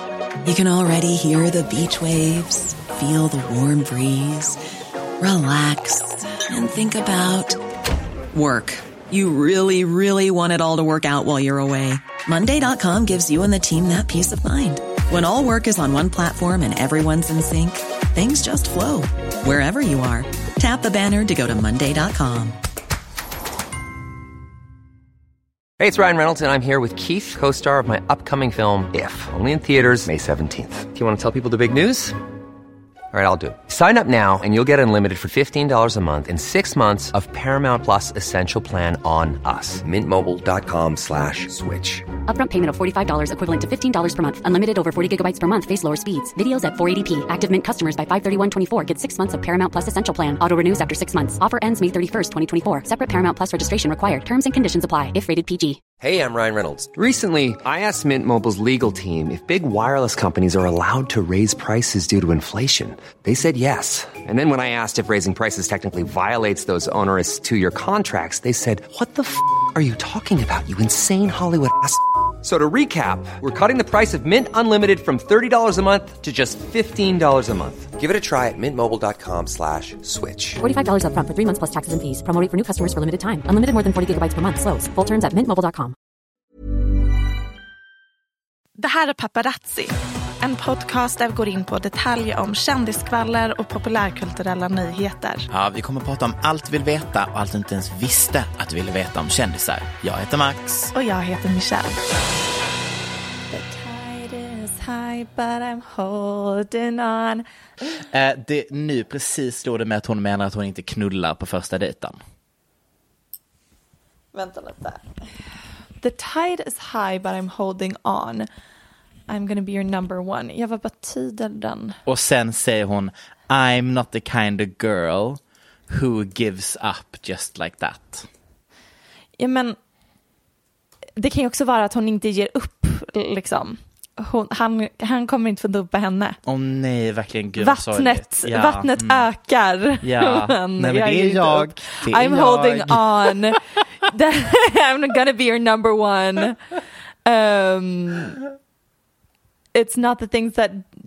You can already hear the beach waves, feel the warm breeze, relax, and think about work. You really, really want it all to work out while you're away. Monday.com gives you and the team that peace of mind. When all work is on one platform and everyone's in sync, things just flow wherever you are. Tap the banner to go to Monday.com. Hey, it's Ryan Reynolds, and I'm here with Keith, co star of my upcoming film, If, only in theaters, May 17th. Do you want to tell people the big news? All right, I'll do it. Sign up now and you'll get unlimited for $15 a month in six months of Paramount Plus Essential Plan on us. Mintmobile.com slash switch. Upfront payment of $45 equivalent to $15 per month. Unlimited over 40 gigabytes per month. Face lower speeds. Videos at 480p. Active Mint customers by 531.24 get six months of Paramount Plus Essential Plan. Auto renews after six months. Offer ends May 31st, 2024. Separate Paramount Plus registration required. Terms and conditions apply if rated PG. Hey, I'm Ryan Reynolds. Recently, I asked Mint Mobile's legal team if big wireless companies are allowed to raise prices due to inflation. They said yes. And then when I asked if raising prices technically violates those onerous two year contracts, they said, What the f are you talking about, you insane Hollywood ass? F- So to recap, we're cutting the price of Mint Unlimited from $30 a month to just $15 a month. Give it a try at mintmobile.com slash switch. $45 upfront for three months plus taxes and fees. Promo rate for new customers for limited time. Unlimited more than 40 gigabytes per month. Slows. Full terms at mintmobile.com. Det här är Paparazzi, en podcast där vi går in på detaljer om kändisskvaller och populärkulturella nyheter. Ja, vi kommer att prata om allt vi vill veta och allt du inte ens visste att du ville veta om kändisar. Jag heter Max. Och jag heter Michelle. The tide is high but I'm holding on. Eh, det, nu precis stod det med att hon menar att hon inte knullar på första dejten. Vänta lite. The tide is high but I'm holding on. I'm gonna be your number one. Jag vad betyder den? Och sen säger hon I'm not the kind of girl who gives up just like that. Ja men det kan ju också vara att hon inte ger upp liksom. Hon, han, han kommer inte få dumpa henne. Åh nej, verkligen gud Vattnet. Ja, vattnet mm. ökar. Ja. Nej, men det är jag. Det är I'm jag. holding on. I'm gonna be your number one. Um, it's not the things that